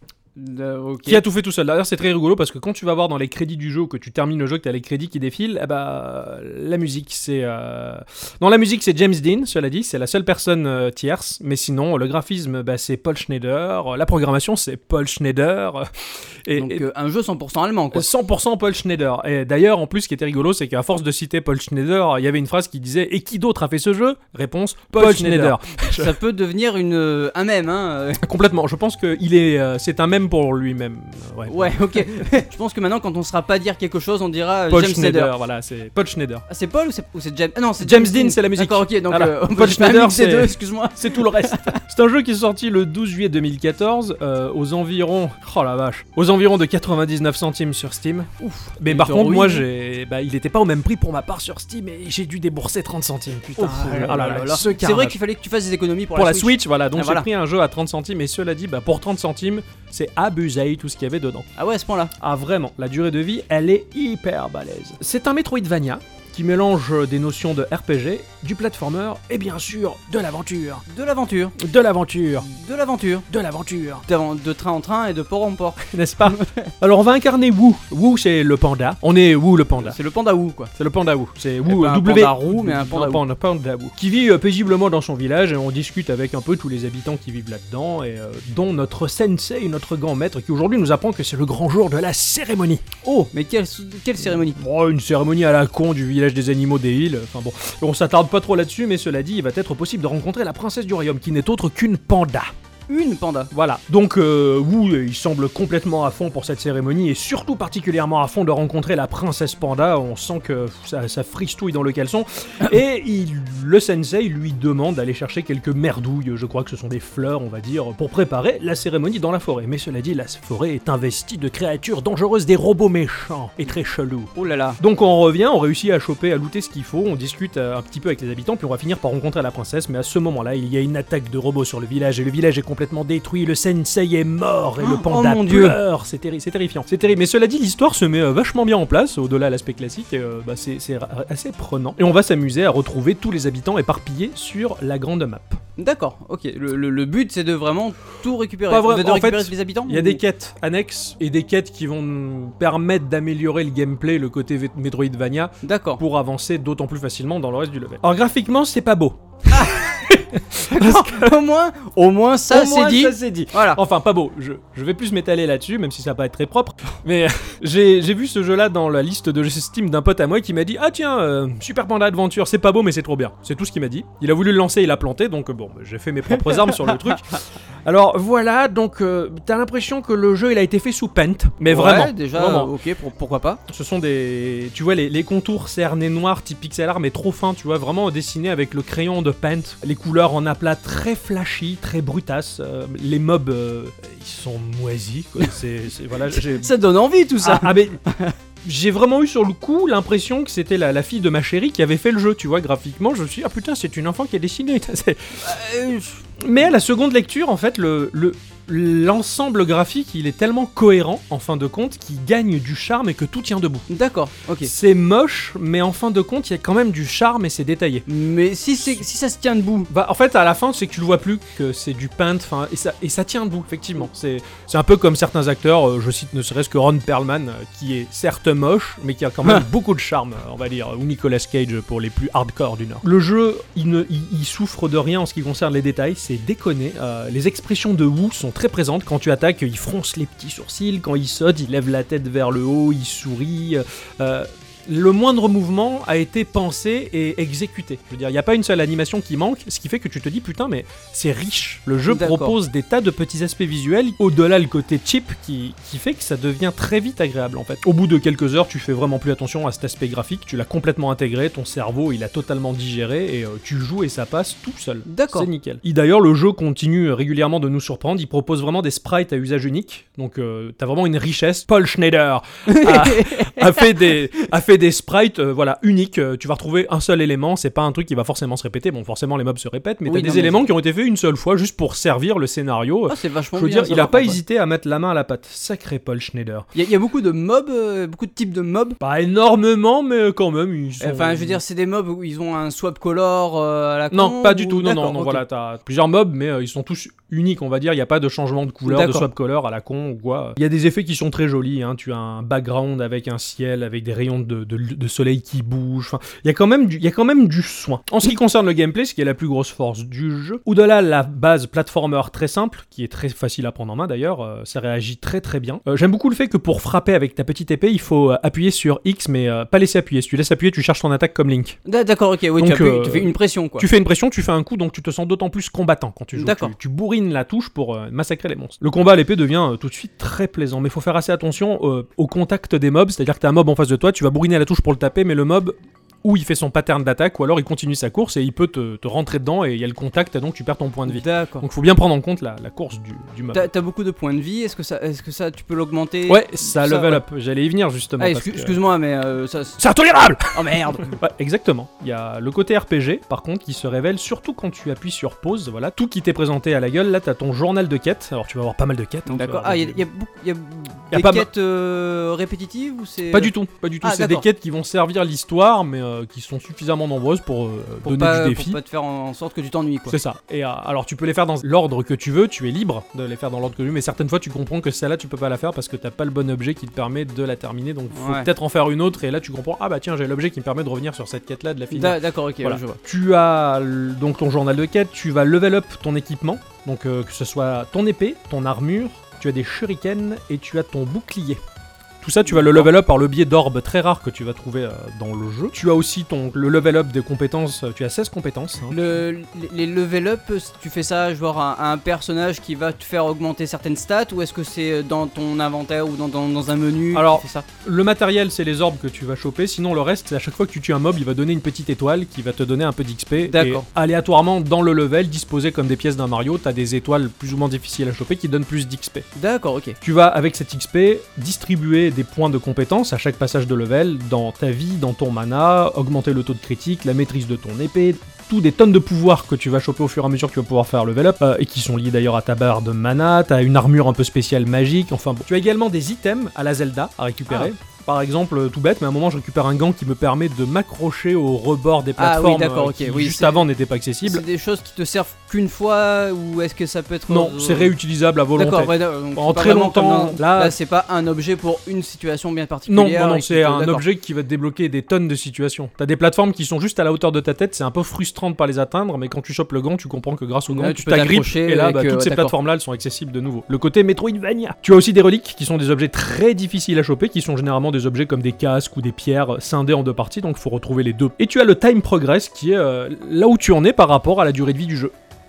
Euh, ok. Qui a tout fait tout seul. D'ailleurs, c'est très rigolo parce que quand tu vas voir dans les crédits du jeu, que tu termines le jeu, que tu as les crédits qui défilent, eh bah, la musique, c'est. euh, Non, la musique, c'est James Dean, cela dit, c'est la seule personne euh, tierce. Mais sinon, le graphisme, bah, c'est Paul Schneider. La programmation, c'est Paul Schneider. Et, Donc et- euh, un jeu 100% allemand quoi. 100% Paul Schneider. Et d'ailleurs, en plus, ce qui était rigolo, c'est qu'à force de citer Paul Schneider, il y avait une phrase qui disait Et qui d'autre a fait ce jeu Réponse Paul, Paul Schneider. Ça peut devenir une euh, un même hein. euh. Complètement. Je pense que il est, euh, c'est un même lui-même pour lui-même. Euh, Ouais. Ouais, ok. je pense que maintenant, quand on saura pas dire quelque chose, on dira euh, Paul James Schneider, Snyder. voilà, c'est Paul Schneider. Ah, c'est Paul ou c'est, ou c'est James ah, Non, c'est James Dean, c'est la musique. D'accord, ok. Donc, Voilà. euh, on Paul peut juste faire un Schneider, mix des c'est- deux, excuse-moi. C'est tout le reste. c'est un jeu qui est sorti le 12 juillet 2014 euh, aux environs. Oh la vache. Aux environs de 99 centimes sur Steam. Ouf. Mais Il par te contre, ruine. moi, j'ai, bah, il était pas au même prix pour ma part sur Steam et j'ai dû débourser 30 centimes. Putain. Ouf, ah là là, ce Oh, C'est vrai carnage. qu'il fallait que tu fasses des économies pour, pour la Switch, voilà. Donc Ah, j'ai voilà. pris un jeu à 30 centimes et cela dit, bah, pour 30 centimes, c'est abusé tout ce qu'il y avait dedans. Ah ouais, à ce point-là. Ah vraiment, la durée de vie, elle est hyper balèze. C'est un Metroidvania qui mélange des notions de RPG, du platformer et bien sûr de l'aventure. De l'aventure. De l'aventure, De l'aventure. Ah. de l'aventure, D'avant- De train en train et de port en port. n'est-ce pas Alors on va incarner Wu. Wu c'est le panda. On est Wu le panda. C'est le panda ou quoi. C'est le panda Wu. C'est Et Wu pas un W. panda roux, mais un panda Wu. panda, panda Wu. Qui vit euh, paisiblement dans son village et on discute avec un peu tous les habitants qui vivent là-dedans et euh, dont notre sensei, notre grand maître qui aujourd'hui nous apprend que c'est le grand jour de la cérémonie. Oh Mais quelle, quelle cérémonie Bon, une cérémonie à la con du village des animaux des îles. Enfin bon, on s'attarde pas trop là-dessus, mais cela dit, il va être possible de rencontrer la princesse du royaume, qui n'est autre qu'une panda. Une panda. Voilà. Donc, euh, Wu, il semble complètement à fond pour cette cérémonie, et surtout particulièrement à fond de rencontrer la princesse panda. On sent que pff, ça, ça fristouille dans le caleçon. Et il- le sensei lui demande d'aller chercher quelques merdouilles, je crois que ce sont des fleurs, on va dire, pour préparer la cérémonie dans la forêt. Mais cela dit, la forêt est investie de créatures dangereuses, des robots méchants et très chelous. Oh là là. Donc on revient, on réussit à choper, à looter ce qu'il faut, on discute euh, un petit peu avec les habitants, puis on va finir par rencontrer la princesse, mais à ce moment-là, il y a une attaque de robots sur le village, et le village est complètement détruit, le sensei est mort, et le Oh, panda mon Dieu. pleure, c'est terri- c'est terrifiant, c'est terrible. Mais cela dit, l'histoire se met euh, vachement bien en place, au-delà de l'aspect classique, et, euh, bah, c'est c'est ra- assez prenant. Et on va s'amuser à retrouver tous les habitants éparpillés sur la grande map. D'accord, ok. Le, le- le but c'est de vraiment tout récupérer. Pas vrai- de, de en récupérer fait, les habitants Il y a ou- des quêtes annexes, et des quêtes qui vont nous permettre d'améliorer le gameplay, le côté vé- Metroidvania, D'accord. pour avancer d'autant plus facilement dans le reste du level. Alors graphiquement, c'est pas beau. au moins, au moins ça Au c'est moins, dit. ça, c'est Oh, dit. Voilà. Enfin, pas beau. Je, je vais plus m'étaler là-dessus, même si ça va pas être très propre. Mais euh, j'ai j'ai vu ce jeu-là dans la liste de jeux Steam d'un pote à moi qui m'a dit Ah tiens, euh, Super Panda Adventure, c'est pas beau, mais c'est trop bien. C'est tout ce qu'il m'a dit. Il a voulu le lancer, il a planté, donc euh, bon, j'ai fait mes propres armes sur le truc. Alors voilà, donc euh, t'as l'impression que le jeu il a été fait sous Paint, mais Ouais, vraiment. Déjà, vraiment. euh, ok, pour- pourquoi pas. Ce sont des. Tu vois, les, les contours cernés noirs, type pixel art, mais trop fins, tu vois, vraiment dessinés avec le crayon de paint. Les couleurs en aplat très flashy, très brutasses. euh, les mobs, euh, ils sont moisis, quoi. C'est. c'est- voilà, j'ai. Ça donne envie tout Ah, ça. ah, mais. J'ai vraiment eu sur le coup l'impression que c'était la, la fille de ma chérie qui avait fait le jeu, tu vois, graphiquement. Je me suis dit, ah putain, c'est une enfant qui a dessiné. C'est- Euh, mais à la seconde lecture, en fait, le, le- l'ensemble graphique, il est tellement cohérent, en fin de compte, qu'il gagne du charme et que tout tient debout. D'accord, ok. C'est moche, mais en fin de compte, il y a quand même du charme et c'est détaillé. Mais si, c'est- si ça se tient debout. Bah, en fait, à la fin, c'est que tu le vois plus que c'est du paint, enfin, et ça, et ça tient debout, effectivement. C'est, c'est un peu comme certains acteurs, euh, je cite ne serait-ce que Ron Perlman, euh, qui est certes moche, mais qui a quand même beaucoup de charme, euh, on va dire, ou Nicolas Cage pour les plus hardcore du Nord. Le jeu, il, ne, il, il souffre de rien en ce qui concerne les détails, c'est déconné. Euh, les expressions de Wu sont très présentes. Quand tu attaques, il fronce les petits sourcils, quand il saute, il lève la tête vers le haut, il sourit. euh, euh, le moindre mouvement a été pensé et exécuté. Je veux dire, il n'y a pas une seule animation qui manque, ce qui fait que tu te dis putain, mais c'est riche. Le jeu D'accord. propose des tas de petits aspects visuels, au-delà le côté cheap qui, qui fait que ça devient très vite agréable en fait. Au bout de quelques heures, tu fais vraiment plus attention à cet aspect graphique, tu l'as complètement intégré, ton cerveau il a totalement digéré et euh, tu joues et ça passe tout seul. D'accord. C'est nickel. Et D'ailleurs, le jeu continue euh, régulièrement de nous surprendre. Il propose vraiment des sprites à usage unique. Donc, euh, t'as vraiment une richesse. Paul Schneider a, a fait, des, a fait des sprites euh, voilà, uniques. Euh, tu vas retrouver un seul élément. C'est pas un truc qui va forcément se répéter. Bon, forcément, les mobs se répètent. Mais Oui, t'as non, des mais- éléments qui ont été faits une seule fois juste pour servir le scénario. Ah, c'est vachement Je veux bien. dire, ça, il a par pas contre, ouais. hésité à mettre la main à la pâte. Sacré Paul Schneider. Il y, a- il y a beaucoup de mobs, euh, beaucoup de types de mobs. Pas énormément, mais quand même. Ils sont... Enfin, je veux dire, c'est des mobs où ils ont un swap color euh, à la Non, con, pas du ou- tout. Non, non, D'accord, non. ok. Voilà, t'as plusieurs mobs, mais euh, ils sont tous uniques, on va dire. Il n'y a pas de changement de couleur, de D'accord. swap color à la con ou quoi. Il y a des effets qui sont très jolis. hein. Tu as un background avec un ciel, avec des rayons de, de- de soleil qui bougent. Enfin, il y a quand même du, il y a quand même du soin. En ce qui concerne le gameplay, ce qui est la plus grosse force du jeu, au-delà de la base platformer très simple, qui est très facile à prendre en main d'ailleurs, euh, ça réagit très très bien. Euh, J'aime beaucoup le fait que pour frapper avec ta petite épée, il faut euh, appuyer sur X, mais euh, pas laisser appuyer. Si tu laisses appuyer, tu cherches ton attaque comme Link. D'a- D'accord, ok, oui, Donc, tu, as pu- euh, tu fais une pression quoi. Tu fais une pression, tu fais un coup, donc tu te sens d'autant plus combattant quand tu joues. D'accord. Tu, tu bourrines bourrine la touche pour euh, massacrer les monstres. Le combat à l'épée devient euh, tout de suite très plaisant, mais faut faire assez attention euh, au contact des mobs, c'est-à-dire que t'as un mob en face de toi, tu vas bourriner à la touche pour le taper, mais le mob ou il fait son pattern d'attaque, ou alors il continue sa course et il peut te, te rentrer dedans et il y a le contact et donc tu perds ton point de vie. D'accord. Donc faut bien prendre en compte la, la course du, du mob. T'as t'as beaucoup de points de vie, est-ce que, est que ça tu peux l'augmenter Ouais, ça ça, level ouais. up, j'allais y venir justement. Ah, parce excu- que- Excuse-moi, mais euh, ça. c'est- C'est intolérable Oh merde Ouais, exactement. Il y a le côté RPG, par contre, qui se révèle surtout quand tu appuies sur pause. Voilà, tout qui t'est présenté à la gueule. Là, t'as ton journal de quêtes. Alors, tu vas avoir pas mal de quêtes. hein, tu D'accord. vas avoir Ah, il des- y a, beaucoup- y a a des pas ma- quêtes euh, répétitives ou c'est Pas du tout, pas du tout. Ah, c'est des d'accord. quêtes qui vont servir l'histoire, mais euh, qui sont suffisamment nombreuses pour, euh, pour donner pas, du pour défi. pas te faire en en sorte que tu t'ennuies quoi. C'est ça. Et euh, alors tu peux les faire dans l'ordre que tu veux, tu es libre de les faire dans l'ordre que tu veux, mais certaines fois tu comprends que celle-là tu peux pas la faire parce que t'as pas le bon objet qui te permet de la terminer, donc faut Ouais. peut-être en faire une autre et là tu comprends ah bah tiens j'ai l'objet qui me permet de revenir sur cette quête-là de la finir. D'a- D'accord, ok, Voilà. ouais, je vois. Tu as l- donc ton journal de quête, tu vas level up ton équipement, donc euh, que ce soit ton épée, ton armure, tu as des shurikens et tu as ton bouclier. Tout ça, tu vas le level up par le biais d'orbes très rares que tu vas trouver euh, dans le jeu. Tu as aussi ton, le level up des compétences, euh, tu as 16 compétences. hein. Le- les- les level up, tu fais ça genre à, à un personnage qui va te faire augmenter certaines stats ou est-ce que c'est dans ton inventaire ou dans, dans- dans un menu tu Alors- fais ça Le matériel, c'est les orbes que tu vas choper, sinon le reste, c'est à chaque fois que tu tues un mob, il va donner une petite étoile qui va te donner un peu d'XP. et D'accord. Aléatoirement, dans le level, disposé comme des pièces d'un Mario, t'as des étoiles plus ou moins difficiles à choper qui donnent plus d'XP. D'accord, ok. Tu vas, avec cet XP, distribuer des points de compétence à chaque passage de level, dans ta vie, dans ton mana, augmenter le taux de critique, la maîtrise de ton épée, tout des tonnes de pouvoirs que tu vas choper au fur et à mesure que tu vas pouvoir faire level up, euh, et qui sont liés d'ailleurs à ta barre de mana, t'as une armure un peu spéciale magique, enfin bon. Tu as également des items à la Zelda à récupérer. Ah. Par exemple, euh, tout bête, mais à un moment je récupère un gant qui me permet de m'accrocher au rebord des Ah oui, plateformes d'accord, euh, ok, qui oui, juste c'est- avant n'étaient pas accessibles. C'est des choses qui te servent qu'une fois ou est-ce que ça peut être. Non, euh, c'est réutilisable à volonté. D'accord, ouais, d'accord, donc En c'est pas très vraiment comme longtemps, dans- là- là, c'est pas un objet pour une situation bien Non, particulière. non, non, et qui c'est te- un d'accord. objet qui va te débloquer des tonnes de situations. T'as des plateformes qui sont juste à la hauteur de ta tête, c'est un peu frustrant de pas les atteindre, mais quand tu chopes le gant, tu comprends que grâce au gant, Là, tu Euh, tu peux t'agrippes, t'accrocher et là, avec, bah, euh, toutes ces d'accord. plateformes-là, elles sont accessibles de nouveau. Le côté Metroidvania. Tu as aussi des reliques qui sont des objets très difficiles à choper, qui sont généralement des objets comme des casques ou des pierres scindées en deux parties, donc faut retrouver les deux. Et tu as le time progress qui est euh, là où tu en es par rapport à la durée de vie du jeu.